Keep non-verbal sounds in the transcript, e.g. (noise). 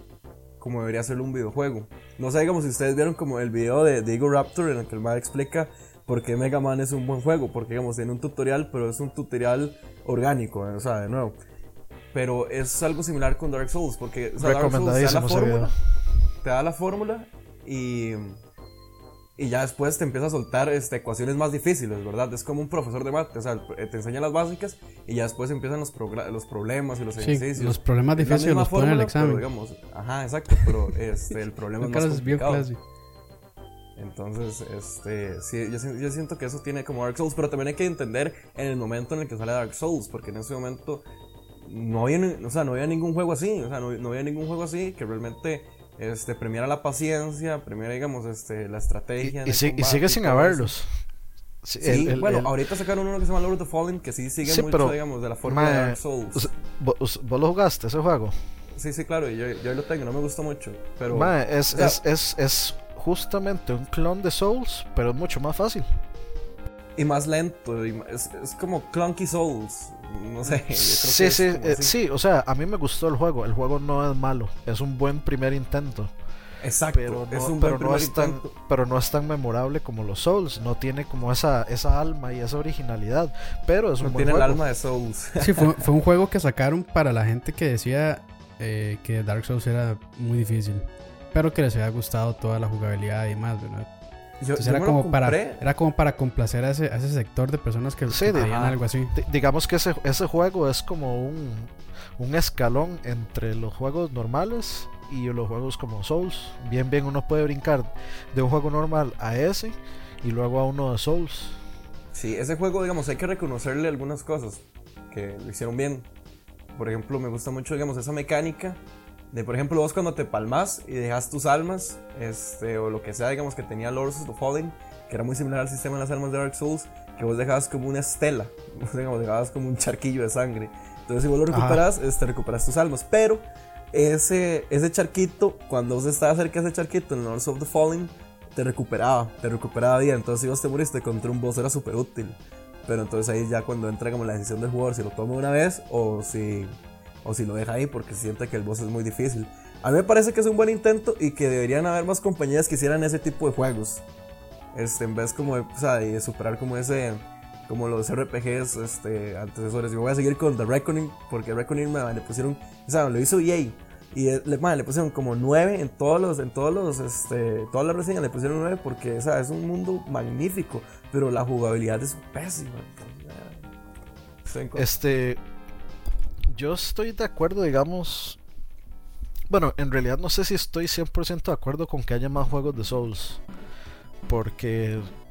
Como debería ser un videojuego. No sé, digamos, si ustedes vieron como el video de Diego Raptor en el que el man explica por qué Mega Man es un buen juego. Porque, digamos, tiene un tutorial, pero es un tutorial orgánico, eh, o sea, de nuevo. Pero es algo similar con Dark Souls, porque o sea, Dark Souls te da la fórmula, te da la fórmula y, y ya después te empieza a soltar este, ecuaciones más difíciles, ¿verdad? Es como un profesor de mate, o sea, eh, te enseña las básicas y ya después empiezan los, los problemas y los Sí, ejercicios. los problemas difíciles los ponen en el fórmula, pero examen. digamos, ajá, exacto, pero este, el problema es más es complicado. Entonces, este, sí, yo, si- yo siento que eso tiene como Dark Souls, pero también hay que entender en el momento en el que sale Dark Souls, porque en ese momento no había, o sea, no había ningún juego así, o sea, no, no había ningún juego así que realmente este, premiara la paciencia, premiara, digamos, este, la y, estrategia. y el si- y sigue y sin haberlos Sí, el- el- bueno, el- ahorita sacaron uno que se llama Lord of the Fallen, que sí sigue Sí, mucho, pero, digamos, de la forma de Dark Souls. ¿Vos, vos lo jugaste ese juego? sí, sí, claro, y yo, yo lo tengo, no me gustó mucho, pero... Es, o sea- es, es, es justamente un clon de Souls, pero es mucho más fácil. Y más lento, y es, es como Clunky Souls, no sé. (laughs) yo creo que Sí, es sí, eh, sí, o sea, a mí me gustó el juego. El juego no es malo, es un buen primer intento. Exacto, Pero no, es un pero buen no es tan, intento. pero no es tan memorable como los Souls. No tiene como esa, esa alma y esa originalidad. Pero es un No buen tiene el alma de Souls. (laughs) Sí, fue, fue un juego que sacaron para la gente que decía eh, que Dark Souls era muy difícil. Pero que les había gustado toda la jugabilidad y demás, ¿verdad? Yo, Entonces yo era como, para, era como para complacer a ese, a ese sector de personas que, Sí, ajá. algo así. Di- digamos que ese, ese juego es como un, un escalón entre los juegos normales y los juegos como Souls. Bien, bien, uno puede brincar de un juego normal a ese y luego a uno de Souls. Sí, ese juego, digamos, hay que reconocerle algunas cosas que lo hicieron bien. Por ejemplo, me gusta mucho, digamos, esa mecánica de, por ejemplo, vos cuando te palmas y dejas tus almas, este, o lo que sea, digamos, que tenía Lords of the Fallen, que era muy similar al sistema de las almas de Dark Souls, que vos dejabas como una estela, (laughs) digamos, dejabas como un charquillo de sangre. Entonces, si vos lo Ajá. recuperas, este, recuperas tus almas. Pero ese, ese charquito, cuando vos estabas cerca de ese charquito en Lords of the Fallen, te recuperaba, te recuperaba bien. Entonces, si vos te moriste contra un boss, era súper útil. Pero entonces ahí ya cuando entra como la decisión del jugador si lo toma una vez o si, o si lo deja ahí porque siente que el boss es muy difícil. A mí me parece que es un buen intento y que deberían haber más compañías que hicieran ese tipo de juegos. Este, en vez como de, o sea, de superar como ese como los RPGs este, antecesores. Yo voy a seguir con The Reckoning porque Reckoning me, le pusieron, o sea, lo hizo EA y le, le pusieron como 9 en todos los, en todos los, este, todas las reseñas le pusieron 9 porque, o es un mundo magnífico, pero la jugabilidad es pésima. Este, yo estoy de acuerdo, digamos, bueno, en realidad no sé si estoy 100% de acuerdo con que haya más juegos de Souls. Porque